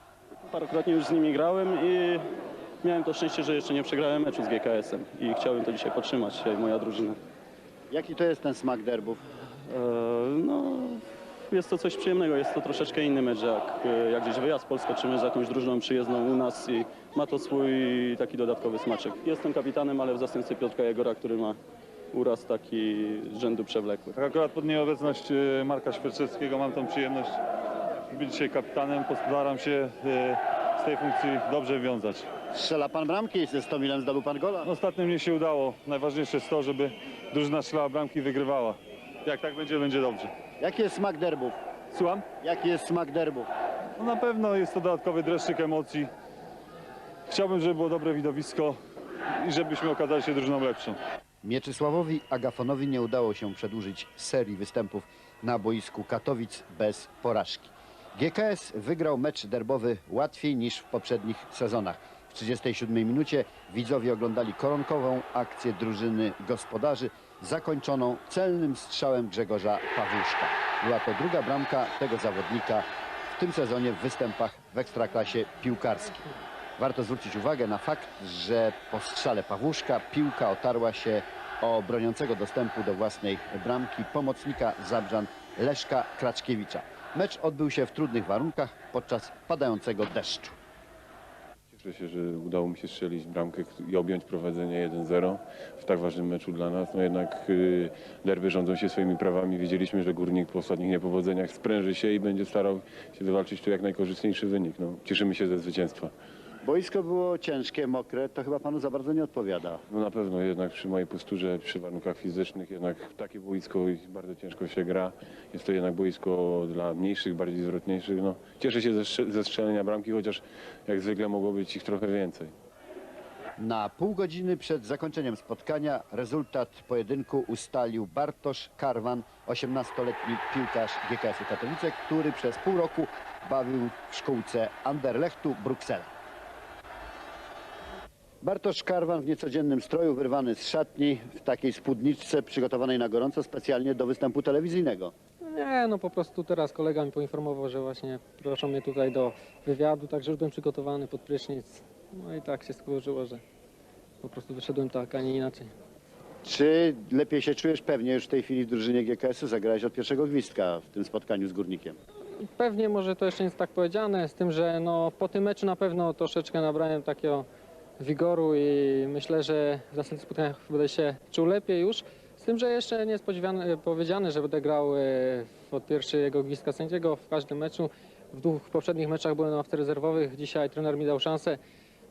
Parokrotnie już z nimi grałem i miałem to szczęście, że jeszcze nie przegrałem meczu z GKS-em i chciałem to dzisiaj podtrzymać, moja drużyna. Jaki to jest ten smak derbów? E, no, jest to coś przyjemnego, jest to troszeczkę inny mecz, jak, e, jak gdzieś wyjazd Polska, czy mecz z jakąś drużyną przyjezdną u nas i ma to swój taki dodatkowy smaczek. Jestem kapitanem, ale w zastępstwie Piotrka Jegora, który ma uraz taki z rzędu przewlekły. Tak akurat pod nieobecność e, Marka Świerczewskiego mam tą przyjemność być dzisiaj kapitanem. Postaram się e, z tej funkcji dobrze wiązać. Strzela pan bramki, ze Stomilem zdobył pan gola. Ostatnio mnie się udało. Najważniejsze jest to, żeby drużyna strzelała bramki i wygrywała. Jak tak będzie, będzie dobrze. Jaki jest smak derbów? Słucham? Jaki jest smak derbów? No, na pewno jest to dodatkowy dreszczyk emocji. Chciałbym, żeby było dobre widowisko i żebyśmy okazali się drużyną lepszą. Mieczysławowi Agafonowi nie udało się przedłużyć serii występów na boisku Katowic bez porażki. GKS wygrał mecz derbowy łatwiej niż w poprzednich sezonach. W 37 minucie widzowie oglądali koronkową akcję drużyny gospodarzy zakończoną celnym strzałem Grzegorza Pawłuszka. Była to druga bramka tego zawodnika w tym sezonie w występach w ekstraklasie piłkarskiej. Warto zwrócić uwagę na fakt, że po strzale Pawłuszka piłka otarła się o broniącego dostępu do własnej bramki pomocnika Zabrzan Leszka Kraczkiewicza. Mecz odbył się w trudnych warunkach podczas padającego deszczu. Cieszę się, że udało mi się strzelić bramkę i objąć prowadzenie 1-0 w tak ważnym meczu dla nas. No jednak y, derby rządzą się swoimi prawami. Wiedzieliśmy, że Górnik po ostatnich niepowodzeniach spręży się i będzie starał się wywalczyć tu jak najkorzystniejszy wynik. No, cieszymy się ze zwycięstwa. Boisko było ciężkie, mokre, to chyba panu za bardzo nie odpowiada. No na pewno jednak przy mojej posturze, przy warunkach fizycznych, jednak takie boisko bardzo ciężko się gra. Jest to jednak boisko dla mniejszych, bardziej zwrotniejszych. No, cieszę się ze, ze strzelenia bramki, chociaż jak zwykle mogło być ich trochę więcej. Na pół godziny przed zakończeniem spotkania rezultat pojedynku ustalił Bartosz Karwan, 18-letni piłkarz GKS-u Katowice, który przez pół roku bawił w szkółce Anderlechtu Bruksela. Bartosz Karwan w niecodziennym stroju, wyrwany z szatni, w takiej spódniczce przygotowanej na gorąco specjalnie do występu telewizyjnego. Nie, no po prostu teraz kolega mi poinformował, że właśnie proszą mnie tutaj do wywiadu, także już byłem przygotowany pod prysznic. No i tak się złożyło, że po prostu wyszedłem tak, a nie inaczej. Czy lepiej się czujesz pewnie już w tej chwili w drużynie GKS-u? Zagrałeś od pierwszego gwizdka w tym spotkaniu z Górnikiem. Pewnie może to jeszcze nie jest tak powiedziane, z tym, że no, po tym meczu na pewno troszeczkę nabrałem takiego wigoru i myślę, że w następnych spotkaniach będę się czuł lepiej już. Z tym, że jeszcze nie jest powiedziane, że będę grał e, od pierwszego gwizdka sędziego w każdym meczu. W dwóch poprzednich meczach byłem na ławce rezerwowych, dzisiaj trener mi dał szansę.